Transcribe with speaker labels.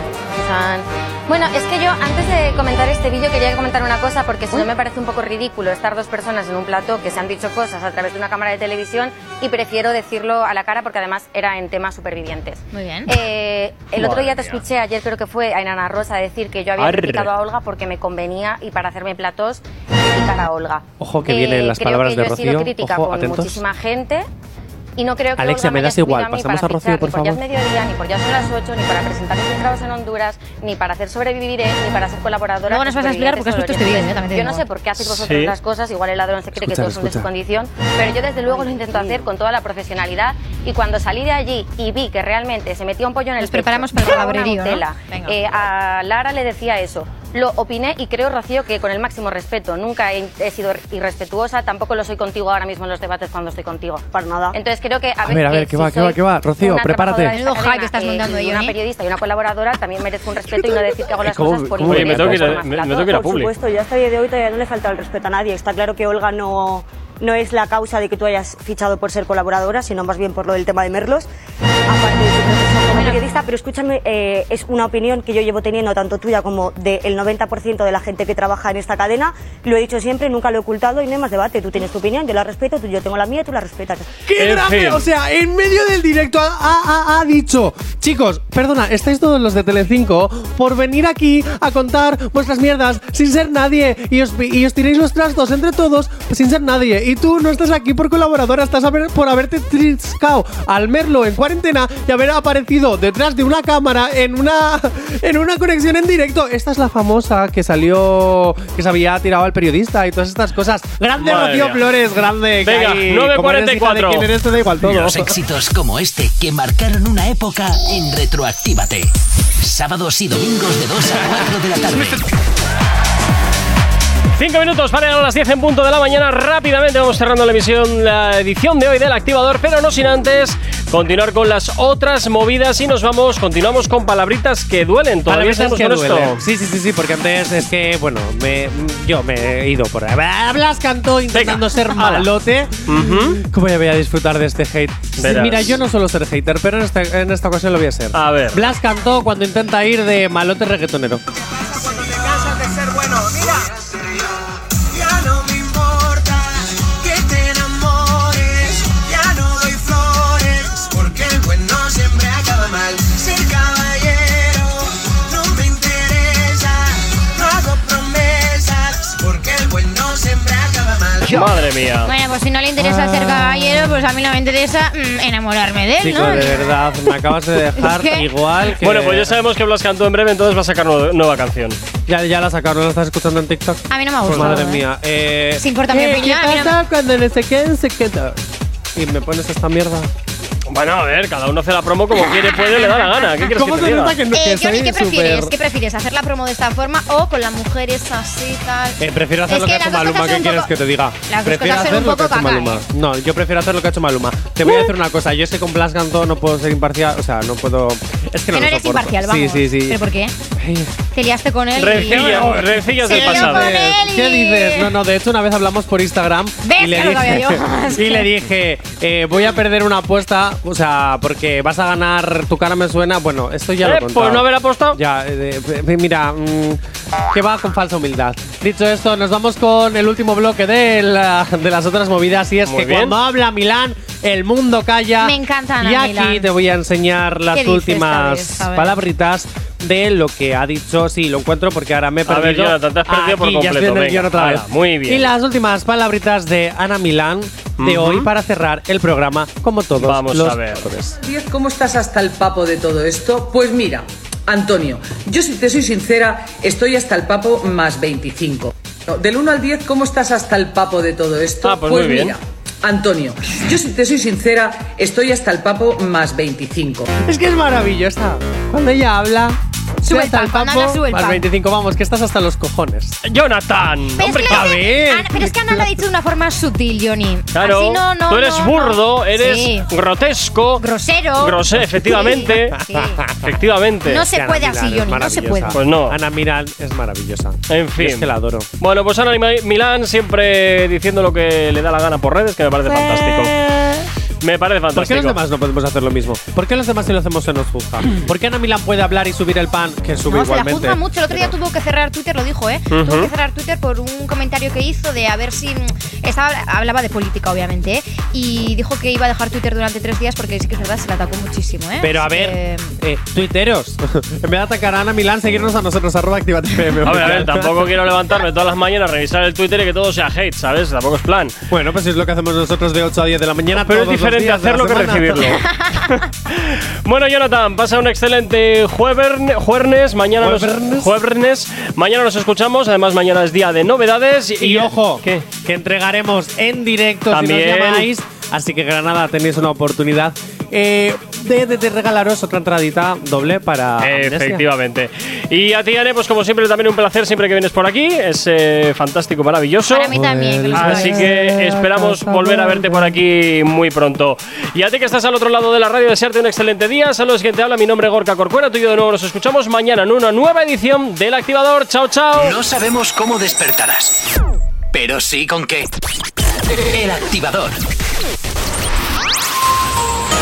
Speaker 1: San. Bueno, es que yo antes de comentar este vídeo quería comentar una cosa porque si no me parece un poco ridículo estar dos personas en un plató que se han dicho cosas a través de una cámara de televisión y prefiero decirlo a la cara porque además era en temas supervivientes.
Speaker 2: Muy bien.
Speaker 1: Eh, el otro
Speaker 2: Madre
Speaker 1: día te escuché, ayer creo que fue a Inana Rosa decir que yo había
Speaker 3: Arre.
Speaker 1: criticado a Olga porque me convenía y para hacerme platos criticar a Olga. Eh,
Speaker 3: Ojo, que vienen las
Speaker 1: creo
Speaker 3: palabras
Speaker 1: que
Speaker 3: de
Speaker 1: yo He sido
Speaker 3: Rocío.
Speaker 1: crítica
Speaker 3: Ojo,
Speaker 1: con
Speaker 3: atentos.
Speaker 1: muchísima gente y no creo que
Speaker 3: Alexia,
Speaker 1: Olga
Speaker 3: me das
Speaker 1: haya subido
Speaker 3: igual,
Speaker 1: mí
Speaker 3: pasamos
Speaker 1: para
Speaker 3: a Rocío,
Speaker 1: fichar,
Speaker 3: por
Speaker 1: ni Ya es
Speaker 3: favor.
Speaker 1: mediodía, ni por ya son las 8, ni para presentar infiltrados en Honduras, ni para hacer sobreviviréis, ni para ser colaboradora.
Speaker 2: Luego nos vas a explicar porque has puesto este vídeo, ¿eh? También te
Speaker 1: Yo
Speaker 2: digo.
Speaker 1: no sé por qué hacéis vosotros
Speaker 2: Sí.
Speaker 1: las cosas, igual el ladrón se cree que
Speaker 2: Escucha,
Speaker 1: todo es de su
Speaker 2: escucha.
Speaker 1: condición, pero yo desde luego lo intento hacer con toda la profesionalidad y cuando salí de allí y vi que realmente se metía un pollo en el
Speaker 2: Nos preparamos para el palabrerío, ¿no? Venga.
Speaker 1: eh, a Lara le decía eso. Lo opiné y creo, Rocío, que con el máximo respeto. Nunca he, he sido irrespetuosa, tampoco lo soy contigo ahora mismo en los debates cuando estoy contigo. Para nada. Entonces creo
Speaker 2: Eh,
Speaker 1: que...
Speaker 3: A ver, a ver,
Speaker 1: que
Speaker 3: ¿qué va,
Speaker 1: si
Speaker 3: qué va,
Speaker 1: soy
Speaker 3: qué va? Rocío,
Speaker 1: una
Speaker 3: prepárate.
Speaker 1: trabajadora de esta
Speaker 2: Menudo hype
Speaker 1: cadena,
Speaker 2: estás montando
Speaker 1: y
Speaker 2: ahí,
Speaker 1: Una
Speaker 2: ¿eh?
Speaker 1: periodista y una colaboradora también merezco un respeto y no decir que hago las
Speaker 3: ¿Cómo-
Speaker 1: cosas por
Speaker 3: cómo- Oye, me
Speaker 1: interés,
Speaker 3: tengo que ir a-
Speaker 1: por formas
Speaker 3: me- me
Speaker 1: platos.
Speaker 3: tengo que ir a
Speaker 4: Por
Speaker 3: Publi.
Speaker 4: supuesto, yo hasta el día de hoy todavía no le falta el respeto a nadie. Está claro que Olga no, no es la causa de que tú hayas fichado por ser colaboradora, sino más bien por lo del tema de Merlos. Aparte de tu profesión como periodista, pero escúchame, eh, es una opinión que yo llevo teniendo tanto tuya como del 90% de la gente que trabaja en esta cadena. Lo he dicho siempre, nunca lo he ocultado y no hay más debate. Tú tienes tu opinión, yo la respeto, tú, yo tengo la mía, tú la respetas.
Speaker 3: ¡Qué drama! O sea, en medio del directo ha, ha- ha- ha dicho, chicos, perdona, estáis todos los de Telecinco por venir aquí a contar vuestras mierdas sin ser nadie y os, y os tiréis los trastos entre todos sin ser nadie. Y tú no estás aquí por colaboradora, estás a ver- por haberte triscao al Merlo en cuarentena y haber aparecido detrás de una cámara en una, en una conexión en directo. Esta es la famosa que salió, que se había tirado al periodista y todas estas cosas. ¡Grande
Speaker 5: Madre
Speaker 3: Rocío
Speaker 5: mía.
Speaker 3: Flores! ¡Grande!
Speaker 5: Venga,
Speaker 3: Cari. Como eres hija de
Speaker 5: 9.44.
Speaker 3: quien eres, te da igual todo.
Speaker 5: Los éxitos como este que marcaron una época en Retroactívate. Sábados y domingos de 2 a 4 de la tarde.
Speaker 6: Cinco minutos para llegar a las 10 en punto de la mañana. Rápidamente vamos cerrando la emisión, la edición de hoy del activador, pero no sin antes continuar con las otras movidas y nos vamos, continuamos con palabritas que duelen. Todavía estamos
Speaker 3: Palabritas que
Speaker 6: con esto.
Speaker 3: duelen. Sí, sí, sí, sí, porque antes es que, bueno, me, mm, yo me he ido por ahí. Blas cantó intentando ser malote. ¿Cómo ya voy a disfrutar de este hate? Sí,
Speaker 6: Verás.
Speaker 3: mira, yo no suelo ser hater, pero en esta, en esta ocasión lo voy a ser.
Speaker 6: A ver.
Speaker 3: Blas cantó cuando intenta ir de malote reggaetonero.
Speaker 7: de ser bueno. Mira, ya no me importa que te enamores, ya no doy flores, porque el bueno siempre acaba mal. Ser caballero no me interesa, no hago promesas, porque el bueno siempre acaba mal.
Speaker 6: Madre mía.
Speaker 2: Bueno, pues si no le interesa
Speaker 3: Ah.
Speaker 2: ser caballero, pues a mí no me interesa mm, enamorarme de él,
Speaker 3: Chicos,
Speaker 2: ¿no? Eh,
Speaker 3: de verdad, me acabas de dejar
Speaker 2: Es que-
Speaker 3: igual que.
Speaker 6: Bueno, pues ya sabemos que Blas cantó en breve, entonces va a sacar nue- nueva canción.
Speaker 3: Ya, ya la sacaron, la estás escuchando en TikTok.
Speaker 2: A mí no me ha
Speaker 3: Pues
Speaker 2: gustado,
Speaker 3: madre
Speaker 2: ¿eh?
Speaker 3: mía. Eh,
Speaker 2: Sí, importa mi
Speaker 3: ¿qué-
Speaker 2: opinión, a mí
Speaker 3: ¿Qué
Speaker 2: no
Speaker 3: pasa cuando no se queden, se queda? Y me pones esta mierda.
Speaker 6: Bueno, a ver, cada uno hace la promo como quiere, puede, le da la gana. ¿Qué quieres
Speaker 3: ¿Cómo
Speaker 6: que
Speaker 3: se
Speaker 6: te diga?
Speaker 3: nota que no-
Speaker 2: Eh,
Speaker 3: que
Speaker 2: Johnny,
Speaker 3: soy
Speaker 2: ¿qué prefieres?
Speaker 3: súper-
Speaker 2: ¿Qué prefieres? ¿Hacer la promo de esta forma o con las mujeres así, tal?
Speaker 3: Eh, prefiero hacer
Speaker 2: Es
Speaker 3: lo que ha hecho
Speaker 2: las dos
Speaker 3: Maluma.
Speaker 2: cosas
Speaker 3: ¿Qué
Speaker 2: son un
Speaker 3: quieres que
Speaker 2: poco-
Speaker 3: te diga?
Speaker 2: Las dos
Speaker 3: Prefiero
Speaker 2: cosas
Speaker 3: hacer
Speaker 2: son
Speaker 3: lo
Speaker 2: un
Speaker 3: que ha
Speaker 2: poco
Speaker 3: hecho
Speaker 2: caca,
Speaker 3: Maluma. No, yo prefiero hacer lo que ha hecho Maluma. Te voy a decir una cosa. Yo es que con Blas Cantó no puedo ser imparcial. O sea, no puedo. Es
Speaker 2: Que
Speaker 3: que no
Speaker 2: no
Speaker 3: lo
Speaker 2: eres
Speaker 3: soporto.
Speaker 2: imparcial,
Speaker 3: Sí,
Speaker 2: vamos.
Speaker 3: sí, sí.
Speaker 2: ¿Pero por qué? Te liaste con él.
Speaker 6: Rencillas,
Speaker 2: No, no.
Speaker 6: rencillas
Speaker 2: Se
Speaker 6: del
Speaker 2: lió
Speaker 6: pasado.
Speaker 2: con él y-
Speaker 3: ¿Qué dices? No, no, de hecho una vez hablamos por Instagram
Speaker 2: ¿Ves?
Speaker 3: y le
Speaker 2: Ya lo sabía
Speaker 3: dije,
Speaker 2: yo. Es
Speaker 3: y
Speaker 2: que-
Speaker 3: le dije eh, voy a perder una apuesta, o sea, porque vas a ganar, tu cara me suena, bueno, esto ya lo
Speaker 6: Eh,
Speaker 3: he
Speaker 6: por
Speaker 3: contado.
Speaker 6: no haber apostado.
Speaker 3: Ya, eh, eh, mira, mm, que va con falsa humildad. Dicho esto, nos vamos con el último bloque de, la- de las otras movidas y es
Speaker 6: Muy
Speaker 3: que
Speaker 6: bien.
Speaker 3: cuando habla Milán, el mundo calla.
Speaker 2: Me encanta Ana
Speaker 3: Y aquí
Speaker 2: Milán.
Speaker 3: te voy a enseñar las
Speaker 2: dice esta
Speaker 3: últimas
Speaker 2: vez? A ver.
Speaker 3: palabritas de lo que ha dicho. Sí, lo encuentro porque ahora me he
Speaker 6: A ver,
Speaker 3: perdido.
Speaker 6: Jonathan, te has perdido por
Speaker 3: Aquí, ya estoy
Speaker 6: completo,
Speaker 3: en el
Speaker 6: venga,
Speaker 3: guión otra vez.
Speaker 6: hala, muy bien.
Speaker 3: Y las últimas palabritas de Ana Milán de
Speaker 6: Ujú.
Speaker 3: hoy para cerrar el programa como todos
Speaker 6: Vamos
Speaker 3: los
Speaker 6: a ver.
Speaker 3: jueves.
Speaker 8: Díaz, ¿cómo estás hasta el papo de todo esto? Pues mira, Antonio, yo si te soy sincera, estoy hasta el papo más 25. No, del 1 al 10, ¿cómo estás hasta el papo de todo esto?
Speaker 6: Ah, pues muy bien.
Speaker 8: mira, Antonio, yo si te soy sincera, estoy hasta el papo más 25.
Speaker 3: Es que es maravillosa. Cuando ella habla,
Speaker 8: Sube
Speaker 3: sube hasta
Speaker 8: el
Speaker 3: el
Speaker 8: pan,
Speaker 3: papo,
Speaker 8: Ana, sube el
Speaker 3: más
Speaker 8: pan.
Speaker 3: 25, vamos, que estás hasta los cojones.
Speaker 6: Jonathan,
Speaker 2: Pero es,
Speaker 6: hombre,
Speaker 2: que lo
Speaker 6: a
Speaker 2: hace-
Speaker 6: ver.
Speaker 2: Ana- pero es que Ana lo ha dicho de una forma sutil, Johnny. Así
Speaker 6: Claro,
Speaker 2: no, no,
Speaker 6: tú eres
Speaker 2: no, no.
Speaker 6: burdo, eres
Speaker 2: Sí.
Speaker 6: grotesco.
Speaker 2: Grosero.
Speaker 6: Grosero, efectivamente.
Speaker 2: Sí,
Speaker 6: Efectivamente.
Speaker 2: No se
Speaker 6: Es que
Speaker 2: puede
Speaker 6: Ana
Speaker 2: así,
Speaker 6: Milán es
Speaker 2: Johnny, no se
Speaker 6: maravillosa.
Speaker 2: puede.
Speaker 6: Pues no.
Speaker 3: Ana Milán es maravillosa.
Speaker 6: En
Speaker 3: Yo
Speaker 6: fin.
Speaker 3: es que la adoro.
Speaker 6: Bueno, pues Ana Mil- Milán siempre diciendo lo que le da la gana por redes, que me
Speaker 2: Pues
Speaker 6: parece fantástico. Me parece
Speaker 3: ¿Por qué
Speaker 6: fantástico.
Speaker 3: los demás no podemos hacer lo mismo? ¿Por qué los demás si lo hacemos se nos juzga? ¿Por qué Ana Milán puede hablar y subir el pan que sube
Speaker 2: No, se la
Speaker 3: igualmente?
Speaker 2: juzga mucho. El otro día tuvo que cerrar Twitter, lo dijo, ¿eh?
Speaker 3: Ujú.
Speaker 2: Tuvo que cerrar Twitter por un comentario que hizo de a ver si. mm, Estaba, hablaba de política, obviamente, ¿eh? Y dijo que iba a dejar Twitter durante tres días porque sí que es verdad, se la atacó muchísimo, ¿eh?
Speaker 3: Pero a
Speaker 2: Así
Speaker 3: ver, eh, tuiteros, en vez de atacar a Ana Milán, seguirnos a nosotros, arroba activate FM.
Speaker 6: A ver, a ver, tampoco quiero levantarme todas las mañanas, revisar el Twitter y que todo sea hate, ¿sabes? Tampoco es plan.
Speaker 3: Bueno, pues es lo que hacemos nosotros de 8 a 10 de la mañana.
Speaker 6: Pero es
Speaker 3: todos los
Speaker 6: diferente
Speaker 3: días de la
Speaker 6: hacerlo que
Speaker 3: semana.
Speaker 6: recibirlo. Bueno, Jonathan, pasa un excelente juevern- jueves. Mañana nos,
Speaker 3: ¿Juevernes?
Speaker 6: juevernes. Mañana nos escuchamos. Además, mañana es día de novedades.
Speaker 3: Y ojo, que entregaremos en directo si
Speaker 6: También.
Speaker 3: nos llamáis. Así que Granada tenéis una oportunidad eh, de, de- de regalaros otra entradita doble para. Amnesia.
Speaker 6: Efectivamente. Y a ti, Ane, pues como siempre, también un placer siempre que vienes por aquí. Es eh, fantástico, maravilloso.
Speaker 2: Para mí también, que lo
Speaker 6: Así
Speaker 2: sabes.
Speaker 6: que esperamos volver a verte por aquí muy pronto. Y a ti que estás al otro lado de la radio, desearte un excelente día. Saludos, quien te habla. Mi nombre es Gorka Corcuera. Tú y yo de nuevo nos escuchamos mañana en una nueva edición del Activador. Chao, chao.
Speaker 5: No sabemos cómo despertarás, pero sí con qué. El activador.